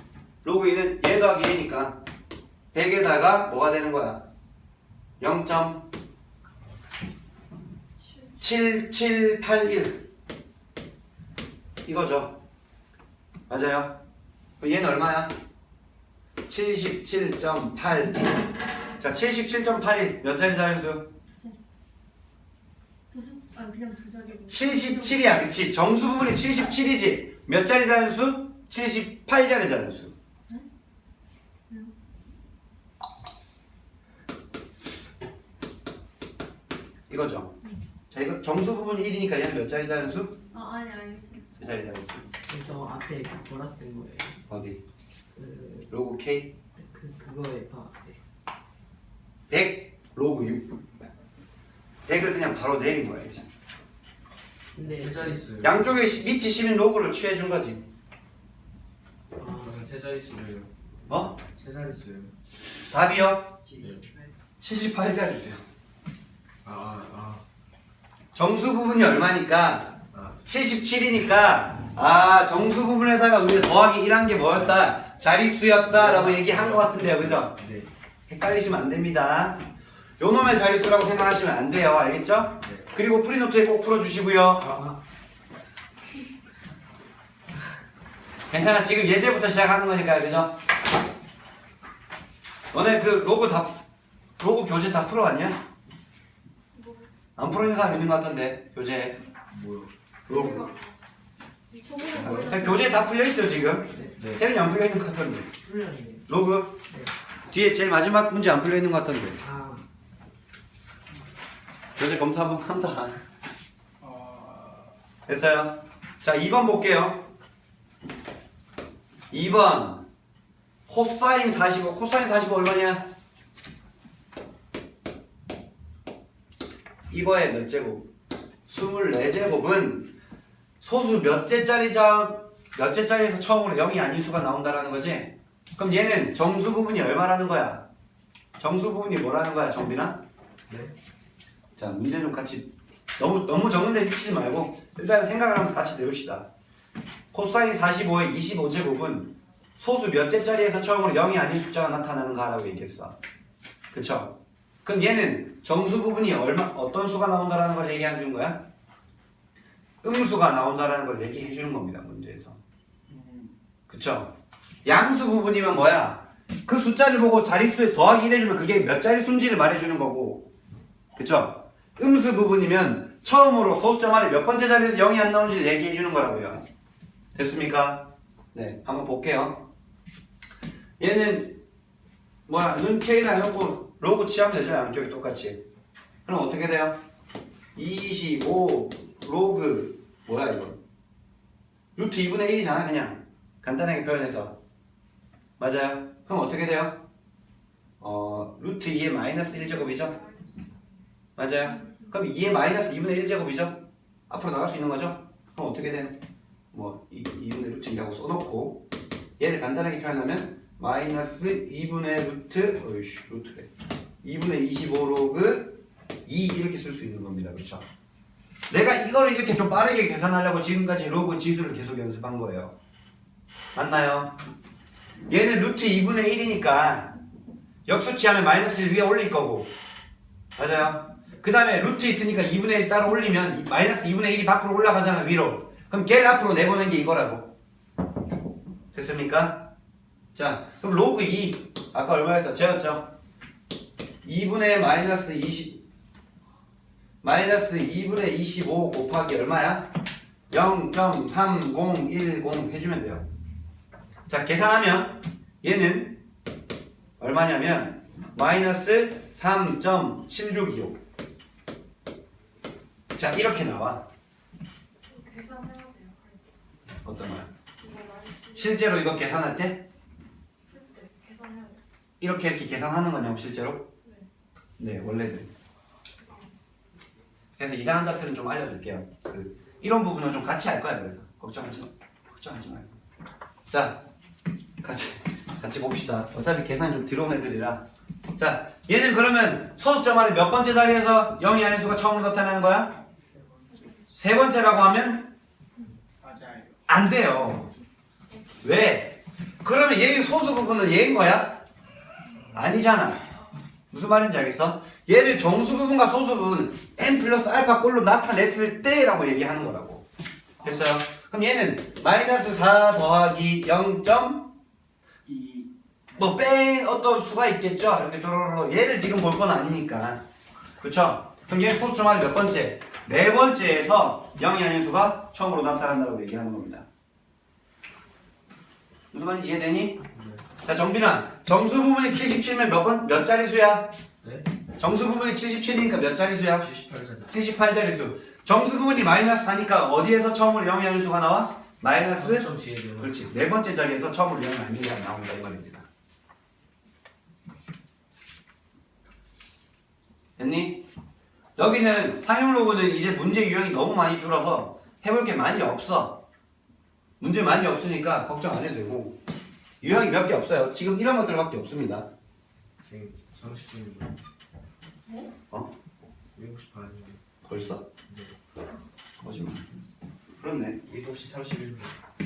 로그 2는 얘 더하기 얘니까 100에다가 뭐가 되는 거야? 0.7781 이거죠 맞아요? 얘는 얼마야? 77.81 자, 77.81 몇 자리 자연수? 아 그냥 두 자리고 77이야 그치 정수 부분이 77이지 몇 자리 자연수? 78자리 자연수 이거죠 자 이거 정수 부분이 1이니까 얘는 몇 자리 자연수? 아 아니 알겠어요 몇 자리 자연수? 저 앞에 그 보라 쓴 거예요. 어디? 그, 로그 K 그 그거에 더 앞에. 100 로그 6 100을 그냥 바로 내린 거야 이제 근데 세 자릿수. 양쪽에 시- 밑이 10인 로그를 취해준 거지 아, 그러면 세 자릿수예요. 어? 세 자릿수예요. 답이요? 78. 78자리수요 아, 아, 정수 부분이 얼마니까 아. 77이니까 아 정수 부분에다가 우리가 더하기 1한 게 뭐였다 자릿수였다 라고 얘기한 것 같은데요 그죠? 네. 헷갈리시면 안 됩니다 요 놈의 자릿수라고 생각하시면 안 돼요 알겠죠? 네. 그리고 프리노트에 꼭 풀어주시고요 아, 아, 괜찮아 지금 예제부터 시작하는 거니까요 그죠? 너네 그 로고 다 로고 교재 다 풀어왔냐? 뭐안 풀어있는 사람 있는 것 같은데 교재 뭐요? 아, 거의 교재에 다 풀려있죠 지금? 네. 세윤이 안 풀려있는 것 같던데 풀렸네. 로그 네. 뒤에 제일 마지막 문제 안 풀려있는 것 같던데 아, 교재 검사 한번 한다 어, 됐어요? 자 2번 볼게요 2번 코사인 45 코사인 45 얼마냐? 이거의 몇 제곱? 24제곱은 소수 몇째짜리장 몇째짜리에서 처음으로 0이 아닌 수가 나온다라는 거지? 그럼 얘는 정수 부분이 얼마라는 거야? 정수 부분이 뭐라는 거야 정빈아? 네. 자 문제 좀 같이 너무 너무 적은 데 미치지 말고 일단 생각을 하면서 같이 내봅시다. 코사인 45의 25제곱은 소수 몇째짜리에서 처음으로 0이 아닌 숫자가 나타나는가라고 얘기했어. 그쵸? 그럼 얘는 정수 부분이 얼마 어떤 수가 나온다라는 걸 얘기해 주는 거야? 음수가 나온다라는 걸 얘기해 주는 겁니다 문제에서. 음, 그쵸? 양수 부분이면 뭐야? 그 숫자를 보고 자릿수에 더하기 1 해주면 그게 몇 자릿수인지를 말해주는 거고 그쵸? 음수 부분이면 처음으로 소수점 아래 몇 번째 자리에서 0이 안 나오는지를 얘기해 주는 거라고요 됐습니까? 네 한번 볼게요 얘는 뭐야 는 K나 해놓고 로고 취하면 되죠? 양쪽이 똑같이. 그럼 어떻게 돼요? 25 로그. 뭐야 이거? 루트 2분의 1이잖아 그냥. 간단하게 표현해서. 맞아요? 그럼 어떻게 돼요? 어 루트 2의 마이너스 1제곱이죠? 맞아요? 그럼 2의 마이너스 2분의 1제곱이죠? 앞으로 나갈 수 있는 거죠? 그럼 어떻게 돼요? 뭐 2, 2분의 루트 2라고 써놓고 얘를 간단하게 표현하면 마이너스 2분의 루트 어이씨 루트래. 2분의 25 로그 2 이렇게 쓸 수 있는 겁니다. 그렇죠? 내가 이거를 이렇게 좀 빠르게 계산하려고 지금까지 로그 지수를 계속 연습한 거예요. 맞나요? 얘는 루트 2분의 1이니까 역수치하면 마이너스 1 위에 올릴 거고. 맞아요? 그 다음에 루트 있으니까 2분의 1 따로 올리면 이- 마이너스 2분의 1이 밖으로 올라가잖아 위로. 그럼 걔를 앞으로 내보낸 게 이거라고. 됐습니까? 자 그럼 로그 2 아까 얼마였어? 제였죠? 2분의 마이너스 20 마이너스 2분의 25 곱하기 얼마야? 0.3010 해주면 돼요 자 계산하면 얘는 얼마냐면 마이너스 3.7625 자 이렇게 나와 어떤 말? 실제로 이거 계산할 때 이렇게 이렇게 계산하는 거냐고 실제로 네. 네, 원래는. 그래서 이상한 답들은 좀 알려줄게요. 그 이런 부분은 좀 같이 할 거야. 그래서 걱정하지 마. 걱정하지 말고. 자, 같이 같이 봅시다. 어차피 계산이 좀 들어온 애들이라. 자, 얘는 그러면 소수점 안에 몇 번째 자리에서 0이 아닌 수가 처음으로 나타나는 거야? 세 번째라고 하면. 안 돼요. 왜? 그러면 얘의 소수 부분은 얘인 거야? 아니잖아. 무슨 말인지 알겠어? 얘를 정수 부분과 소수 부분 n 플러스 알파 꼴로 나타냈을 때라고 얘기하는 거라고. 됐어요? 그럼 얘는 마이너스 4 더하기 0. 이 뭐뺀 어떤 수가 있겠죠? 이렇게 또로로 얘를 지금 볼 건 아니니까. 그쵸? 그럼 얘 소수점 안에 몇 번째? 네 번째에서 0이 아닌 수가 처음으로 나타난다고 얘기하는 겁니다. 무슨 말인지 이해되니? 자, 정빈아. 정수 부분이 77면 몇 번, 몇 자리 수야? 네? 정수 부분이 77이니까 몇 자리 수야? 78자리 78자리 수. 정수 부분이 마이너스 4니까 어디에서 처음으로 0이 아닌 수가 나와? 마이너스? 점 뒤에 되면 그렇지. 네 번째 자리에서 처음으로 0이 아닌 수가 나온다 이 말입니다. 됐니? 여기는 상용 로그는 이제 문제 유형이 너무 많이 줄어서 해볼 게 많이 없어. 문제 많이 없으니까 걱정 안 해도 되고 유형이 몇 개 없어요. 지금 이런 것들밖에 없습니다. 30분이면 네? 어? 7시 반이면 벌써? 네. 거짓말. 그렇네. 7시 31분